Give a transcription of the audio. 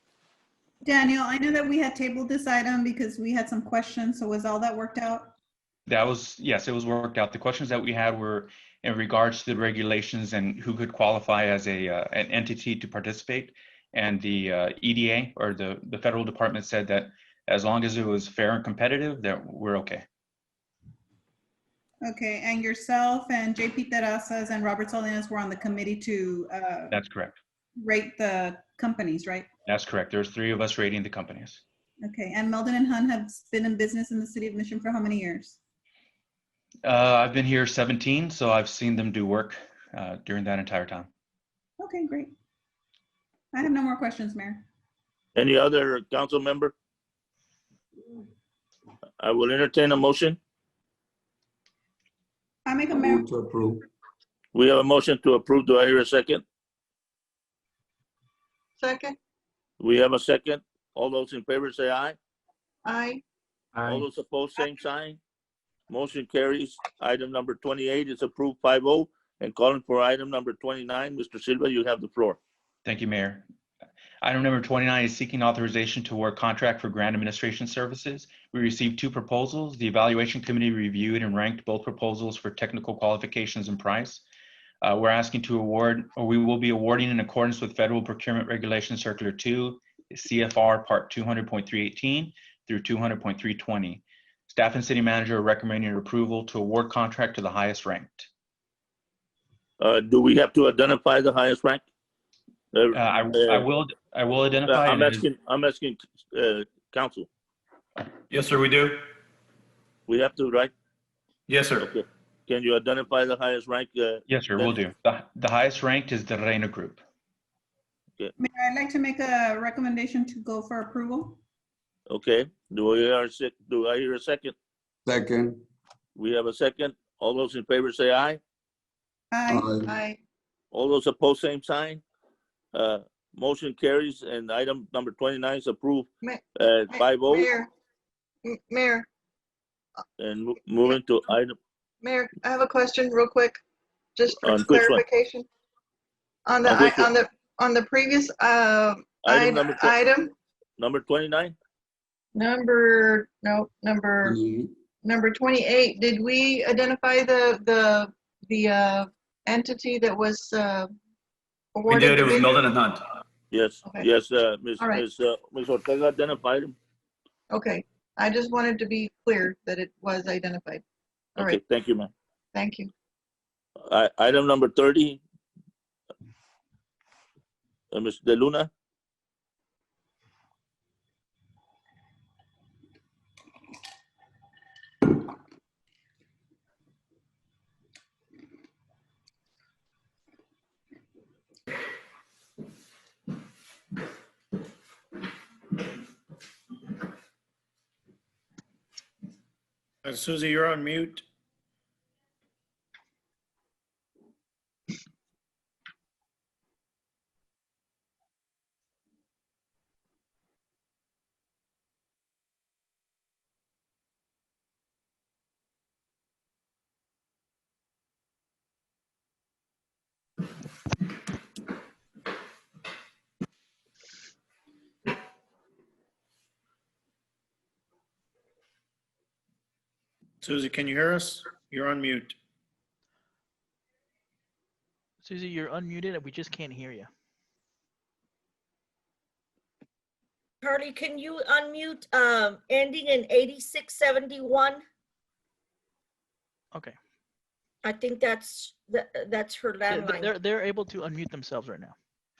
Daniel, I know that we had tabled this item because we had some questions, so was all that worked out? That was, yes, it was worked out. The questions that we had were in regards to the regulations and who could qualify as a, uh, an entity to participate. And the uh, EDA or the, the federal department said that as long as it was fair and competitive, that we're okay. Okay, and yourself and JP Terrazas and Robert Salinas were on the committee to uh, That's correct. rate the companies, right? That's correct. There's three of us rating the companies. Okay, and Meldon and Hun have been in business in the city of Mission for how many years? Uh, I've been here 17, so I've seen them do work uh, during that entire time. Okay, great. I have no more questions, Mayor. Any other council member? I will entertain a motion. I make a mayor, Move to approve. We have a motion to approve. Do I hear a second? Second, We have a second. All those in favor say aye. aye. All Aye. those opposed, same sign. Motion carries. Item number 28 is approved 5-0. And calling for item number 29, Mr. Silva, you have the floor. Thank you, Mayor. Item number 29 is seeking authorization to award contract for grant administration services. We received two proposals. The evaluation committee reviewed and ranked both proposals for technical qualifications and price. Uh, We're asking to award, or we will be awarding in accordance with Federal Procurement Regulation Circular 2, CFR Part 200.318 through 200.320. Staff and city manager are recommending approval to award contract to the highest ranked. Uh, Do we have to identify the highest rank? Uh, Uh, I I will, I will identify. I'm it as- asking, I'm asking uh, council. Yes, sir, we do. We have to, right? Yes, sir. Okay. Can you identify the highest rank? uh, Yes, sir, we will do. The, the highest ranked is the Reina Group. Mayor, I'd like to make a recommendation to go for approval. Okay, do I hear, a sec- do I hear a second? Second. We have a second. All those in favor say aye. Aye. Aye. Aye. All those opposed, same sign. Uh, Motion carries and item number 29 is approved uh, Ma- at Ma- 5-0. Mayor, M- Mayor, And mo- moving to item, Mayor, I have a question real quick, just for On which one? clarification. On the, On which i- on the, on the previous, uh, item number i- tw- item, number 29? number, no, number, Aye. number 28, did we identify the, the, the uh entity that was uh We awarded? did. It the was bid? Milton and Hunt. Yes, Okay. yes, uh, Ms. All right. Ms. uh, Ms. Ortega identified him. Okay, I just wanted to be clear that it was identified. All Okay, right, thank you, ma'am. thank you. I- Item number 30. Uh, Ms. De Luna? Uh, Susie, you're on mute. Susie, can you hear us? You're on mute. Susie, you're unmuted and we just can't hear you. Carly, can you unmute, um, ending in eighty-six seventy-one? Okay. I think that's, tha- that's her They- they- landline. They're, they're able to unmute themselves right now.